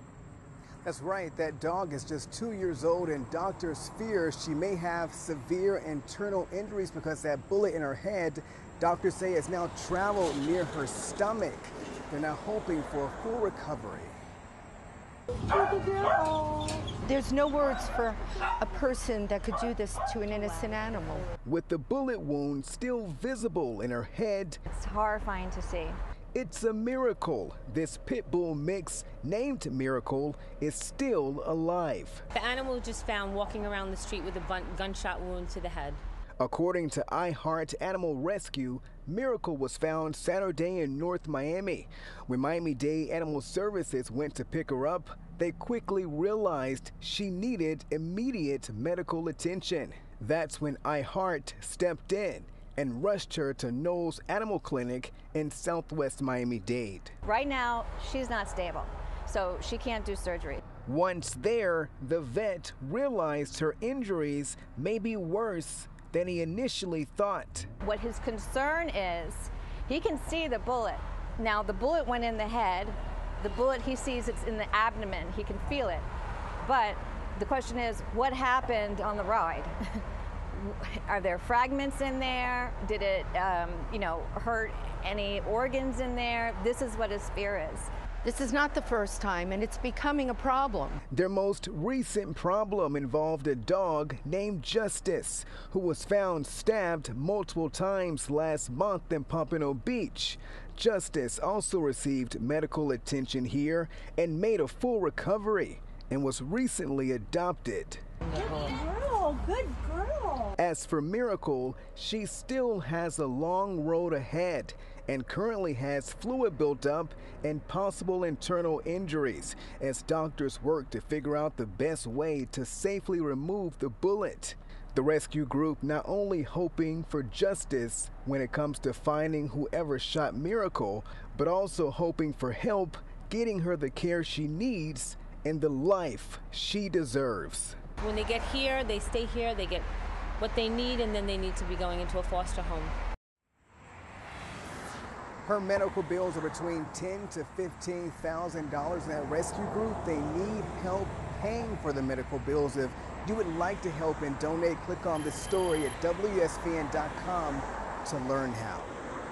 That's right. That dog is just two years old, and doctors fear she may have severe internal injuries because that bullet in her head, doctors say, has now traveled near her stomach. They're now hoping for a full recovery. There's no words for a person that could do this to an innocent animal. With the bullet wound still visible in her head, it's horrifying to see. It's a miracle. This pit bull mix, named Miracle, is still alive. The animal just found walking around the street with a gunshot wound to the head. According to iHeart Animal Rescue, Miracle was found Saturday in North Miami. When Miami-Dade Animal Services went to pick her up, they quickly realized she needed immediate medical attention. That's when iHeart stepped in and rushed her to Knowles Animal Clinic in southwest Miami Dade. Right now, she's not stable, so she can't do surgery. Once there, the vet realized her injuries may be worse than he initially thought. What his concern is, he can see the bullet. Now, the bullet went in the head. The bullet, he sees it's in the abdomen. He can feel it. But the question is, what happened on the ride? are there fragments in there? Did it, um, you know, hurt any organs in there? This is what a spear is. This is not the first time, and it's becoming a problem. Their most recent problem involved a dog named Justice, who was found stabbed multiple times last month in Pompano Beach. Justice also received medical attention here and made a full recovery and was recently adopted. Girl, good girl. As for Miracle, she still has a long road ahead and currently has fluid built up and possible internal injuries as doctors work to figure out the best way to safely remove the bullet. The rescue group not only hoping for justice when it comes to finding whoever shot Miracle, but also hoping for help getting her the care she needs and the life she deserves. When they get here, they stay here, they get what they need, and then they need to be going into a foster home. Her medical bills are between ten to fifteen thousand dollars. In that rescue group, they need help paying for the medical bills. If you would like to help and donate, click on the story at WSVN.com to learn how.